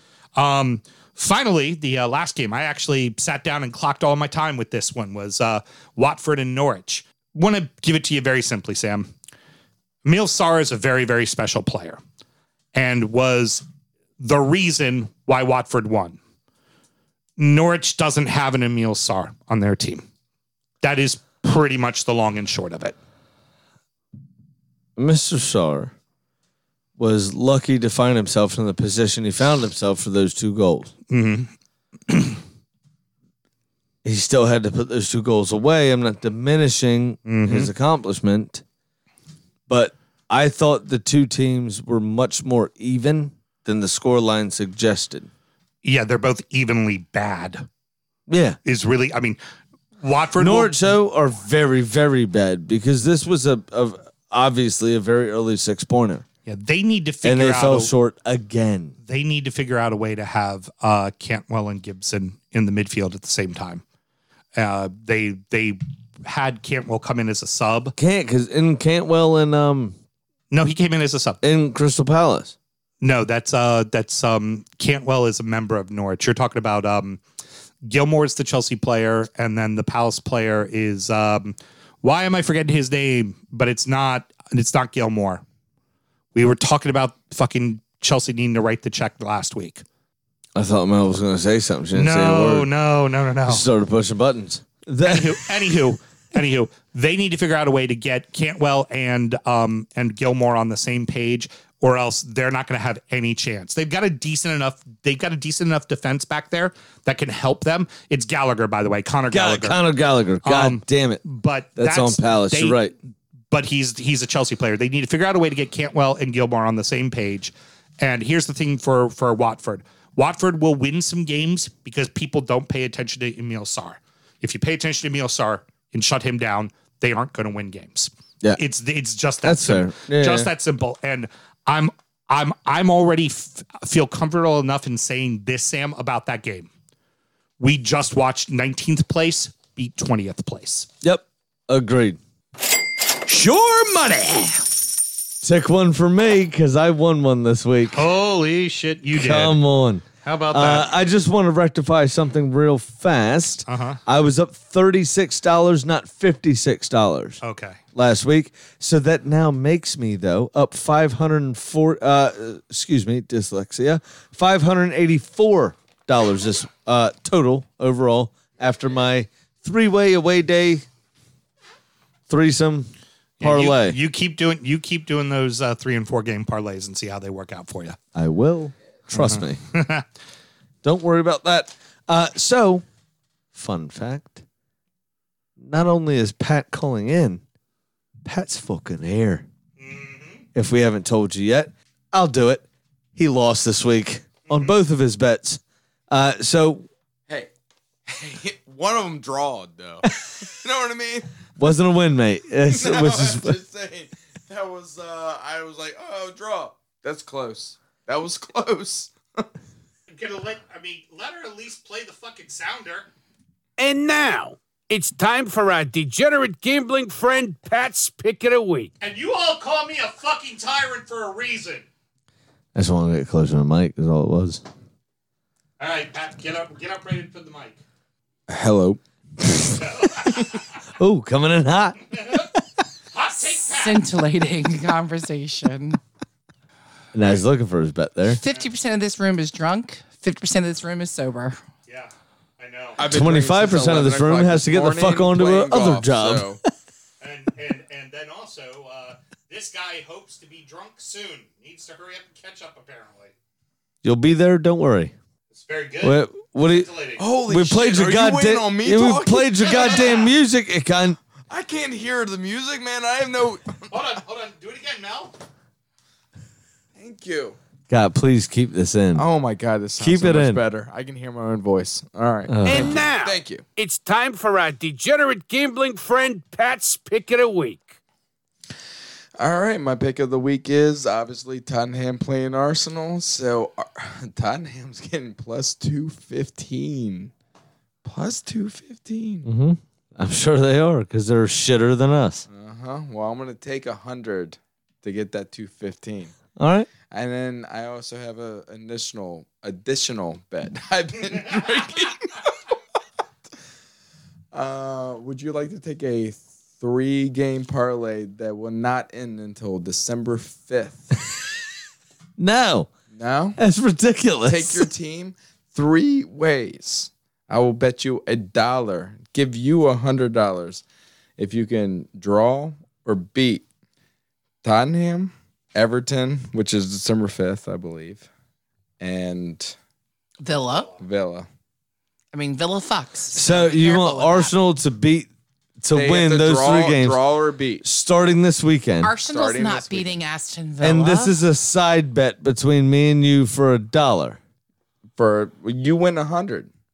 100%. Um. Finally, the uh, last game I actually sat down and clocked all my time with this one was uh, Watford and Norwich. Want to give it to you very simply, Sam. Emil Sarr is a very very special player, and was the reason why Watford won. Norwich doesn't have an Emil Sarr on their team. That is pretty much the long and short of it. Mr. Sarr was lucky to find himself in the position he found himself for those two goals. he still had to put those two goals away. I'm not diminishing his accomplishment, but I thought the two teams were much more even than the scoreline suggested. Yeah, they're both evenly bad. Yeah. Is really, I mean, Watford. will- Norwich though are very very bad because this was a, a obviously a very early six pointer yeah, they need to figure and they out. fell a- short again. They need to figure out a way to have uh, Cantwell and Gibson in the midfield at the same time. Uh, they they had Cantwell come in as a sub. Can't because in Cantwell and um No, he came in as a sub. in Crystal Palace. No, that's uh that's um Cantwell is a member of Norwich. You're talking about um Gilmore's the Chelsea player, and then the Palace player is um why am I forgetting his name? But it's not it's not Gilmore. We were talking about fucking Chelsea needing to write the check last week. I thought Mel was going to say something. She didn't say a No, word. no, no, no, no. Started pushing buttons. That, anywho, anywho, they need to figure out a way to get Cantwell and um and Gilmore on the same page, or else they're not going to have any chance. They've got a decent enough. They've got a decent enough defense back there that can help them. It's Gallagher, by the way, Connor Gallagher. Gallagher. Conor Gallagher. God Um, damn it. but That's, on Palace. they- You're right. But he's he's a Chelsea player. They need to figure out a way to get Cantwell and Gilmore on the same page. And here's the thing for for Watford. Watford will win some games because people don't pay attention to Emil Sarr. If you pay attention to Emil Sarr and shut him down, they aren't going to win games. Yeah. It's it's just that That's simple. fair. Yeah, just yeah. that simple. And I'm I'm I'm already f- feel comfortable enough in saying this Sam about that game. We just watched 19th place beat 20th place. Yep. Agreed. Sure money. Take one for me because I won one this week. Holy shit, you Come on. Oh, How about Uh, I just want to rectify something real fast. Uh-huh. I was up thirty-six dollars, not fifty-six dollars okay. last week. So that now makes me though up five hundred and four. Uh, excuse me, dyslexia. Five hundred eighty-four dollars this uh, total overall after my three-way away day threesome parlay. You, you keep doing you keep doing those uh, three and four game parlays and see how they work out for you. I will. Trust me. Don't worry about that. Uh, so, fun fact: not only is Pat calling in, Pat's fucking here. Mm-hmm. If we haven't told you yet, I'll do it. He lost this week Mm-hmm. on both of his bets. Uh, so Hey, hey, one of them drawed though. you know what I mean? wasn't a win, mate. It's- No, which I'm is just saying. That was. Uh, I was like, oh, draw. That's close. That was close. I'm gonna let. I mean, let her at least play the fucking sounder. And now it's time for our degenerate gambling friend Pat's pick of the week. And you all call me a fucking tyrant for a reason. I just wanted to get closer to the mic. Is all it was. All right, Pat, get up, get up, ready for the mic. Hello. Oh, coming in hot. Hot take, Pat. Scintillating conversation. Now he's looking for his bet there. 50% of this room is drunk, 50% of this room is sober. Yeah, I know. I've been drinking since 25% of this 11 room o'clock has to get the morning fuck onto playing a other golf, job. so- And and and then also, uh, this guy hopes to be drunk soon. Needs to hurry up and catch up. Apparently, You'll be there. Don't worry. it's very good. What? What do you? Scintillating. Holy we shit, played are your you goddamn. waiting on me yeah, we talking? played your goddamn music. It kind. I can't hear the music, man. I have no. Hold on, hold on. Do it again, Mel. Thank you. God, please keep this in. Oh my god, this sounds Keep so it much in. Uh, better. I can hear my own voice. All right. And now Thank you. it's time for our degenerate gambling friend Pat's pick of the week. All right, my pick of the week is obviously Tottenham playing Arsenal. So uh, Tottenham's getting plus 215. Plus 215. I'm sure they are because they're shitter than us. Uh-huh. Well, I'm going to take 100 to get that 215. All right. And then I also have a additional additional bet. I've been drinking. uh, would you like to take a three game parlay that will not end until December fifth? No, no. that's ridiculous. Take your team three ways. I will bet you a dollar. Give you a hundred dollars if you can draw or beat Tottenham, Everton, which is December fifth, I believe, and Villa. Villa. I mean, Villa fucks. so you Careful want with that. Arsenal to beat to They have win to those draw- three games Draw or beat. starting this weekend. Arsenal's Starting not this weekend. beating Aston Villa. and this is a side bet between me and you for a dollar. For you win a hundred.